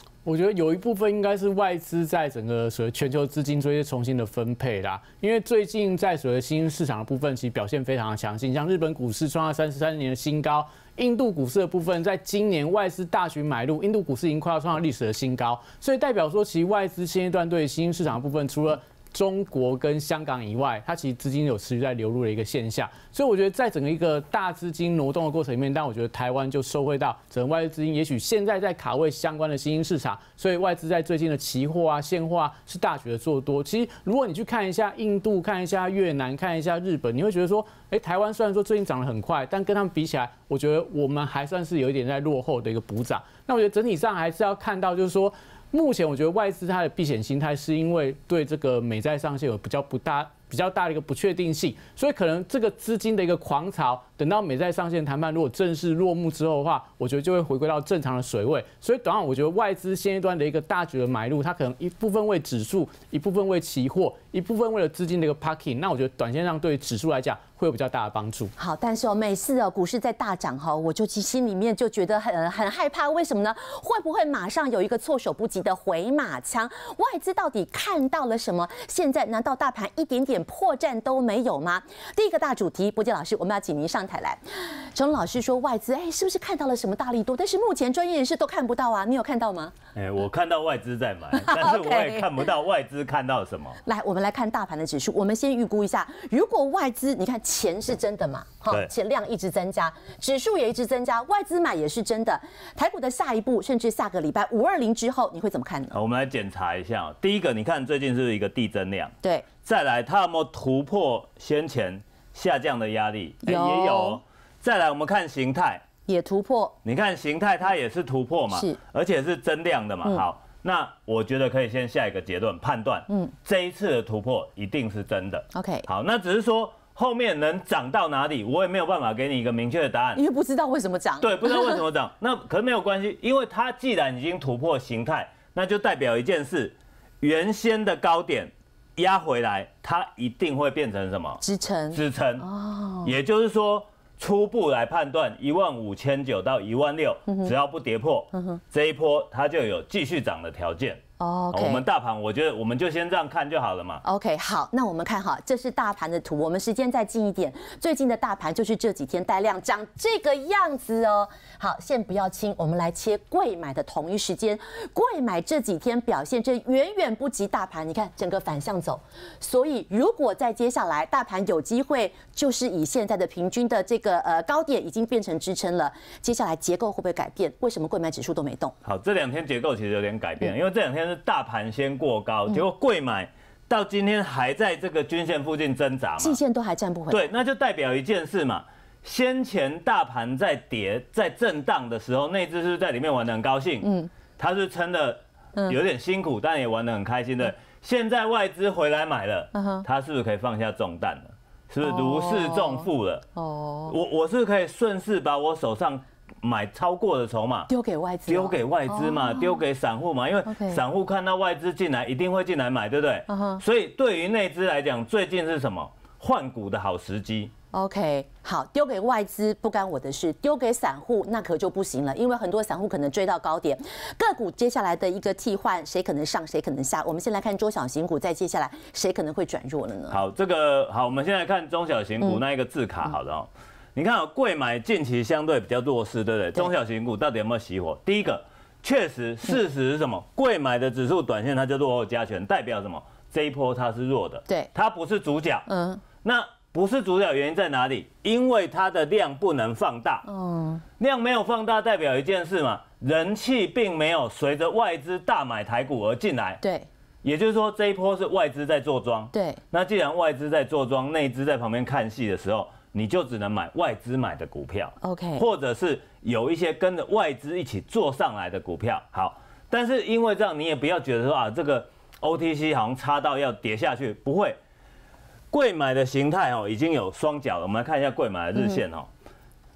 我觉得有一部分应该是外资在整个所谓全球资金做一些重新的分配啦，因为最近在所谓新兴市场的部分，其实表现非常的强劲，像日本股市创下三十三年的新高，印度股市的部分，在今年外资大举买入，印度股市已经快要创下历史的新高，所以代表说，其实外资现阶段对新兴市场的部分，除了中国跟香港以外，它其实资金有持续在流入的一个现象，所以我觉得在整个一个大资金挪动的过程里面，但我觉得台湾就收回到整个外资资金，也许现在在卡位相关的新兴市场，所以外资在最近的期货啊、现货啊是大举的做多。其实如果你去看一下印度、看一下越南、看一下日本，你会觉得说，哎，台湾虽然说最近涨得很快，但跟他们比起来，我觉得我们还算是有一点在落后的一个补涨。那我觉得整体上还是要看到，就是说。目前我觉得外资它的避险心态是因为对这个美债上限有比较不大、比较大的一个不确定性，所以可能这个资金的一个狂潮，等到美债上限谈判如果正式落幕之后的话，我觉得就会回归到正常的水位。所以短上我觉得外资现阶段的一个大举的买入，它可能一部分为指数，一部分为期货，一部分为了资金的一个 parking。那我觉得短线上对指数来讲。会有比较大的帮助。好，但是哦，每次哦股市在大涨哈，我就其心里面就觉得很很害怕。为什么呢？会不会马上有一个措手不及的回马枪？外资到底看到了什么？现在难道大盘一点点点破绽都没有吗？第一个大主题，博杰老师，我们要请您上台来。陈老师说外资哎，是不是看到了什么大力度？但是目前专业人士都看不到啊，你有看到吗？哎，我看到外资在买，但是我也看不到外资看到什么。来，我们来看大盘的指数。我们先预估一下，如果外资，你看。钱是真的嘛？好，钱量一直增加，指数也一直增加，外资买也是真的。台股的下一步，甚至下个礼拜五二零之后，你会怎么看呢？我们来检查一下。第一个，你看最近是一个递增量，对。再来，它有没有突破先前下降的压力？也有。再来，我们看形态，也突破。你看形态，它也是突破嘛？是。而且是增量的嘛？好，那我觉得可以先下一个结论，判断，嗯，这一次的突破一定是真的。OK。好，那只是说。后面能涨到哪里，我也没有办法给你一个明确的答案，因为不知道为什么涨。对，不知道为什么涨，那可是没有关系，因为它既然已经突破形态，那就代表一件事，原先的高点压回来，它一定会变成什么？支撑。支撑。哦。也就是说，初步来判断，一万五千九到一万六，只要不跌破，这一波它就有继续涨的条件。哦，我们大盘，我觉得我们就先这样看就好了嘛。OK，好，那我们看哈，这是大盘的图，我们时间再近一点，最近的大盘就是这几天带量涨这个样子哦。好，先不要清，我们来切贵买的同一时间，贵买这几天表现这远远不及大盘，你看整个反向走，所以如果在接下来大盘有机会，就是以现在的平均的这个呃高点已经变成支撑了，接下来结构会不会改变？为什么贵买指数都没动？好，这两天结构其实有点改变，因为这两天。是大盘先过高，结果贵买到今天还在这个均线附近挣扎嘛？季线都还站不回。对，那就代表一件事嘛。先前大盘在跌、在震荡的时候，那只是在里面玩的很高兴，嗯，他是撑的有点辛苦，但也玩的很开心的。现在外资回来买了，他是不是可以放下重担了？是不是如释重负了？哦，我我是可以顺势把我手上。买超过的筹码丢给外资，丢给外资嘛，丢给散户嘛，因为散户看到外资进来，一定会进来买，对不对？所以对于内资来讲，最近是什么换股的好时机？OK，好，丢给外资不干我的事，丢给散户那可就不行了，因为很多散户可能追到高点，个股接下来的一个替换，谁可能上，谁可能下？我们先来看中小型股，再接下来谁可能会转弱了呢？好，这个好，我们先来看中小型股那一个字卡，好的哦。你看，贵买近期相对比较弱势，对不对？中小型股到底有没有熄火？第一个，确实，事实是什么？贵买的指数短线它就落后加权，代表什么？这一波它是弱的，对，它不是主角。嗯，那不是主角原因在哪里？因为它的量不能放大。嗯，量没有放大，代表一件事嘛，人气并没有随着外资大买台股而进来。对，也就是说这一波是外资在做庄。对，那既然外资在做庄，内资在旁边看戏的时候。你就只能买外资买的股票 OK 或者是有一些跟着外资一起做上来的股票。好，但是因为这样，你也不要觉得说啊，这个 OTC 好像差到要跌下去，不会。贵买的形态哦，已经有双脚了。我们来看一下贵买的日线哦，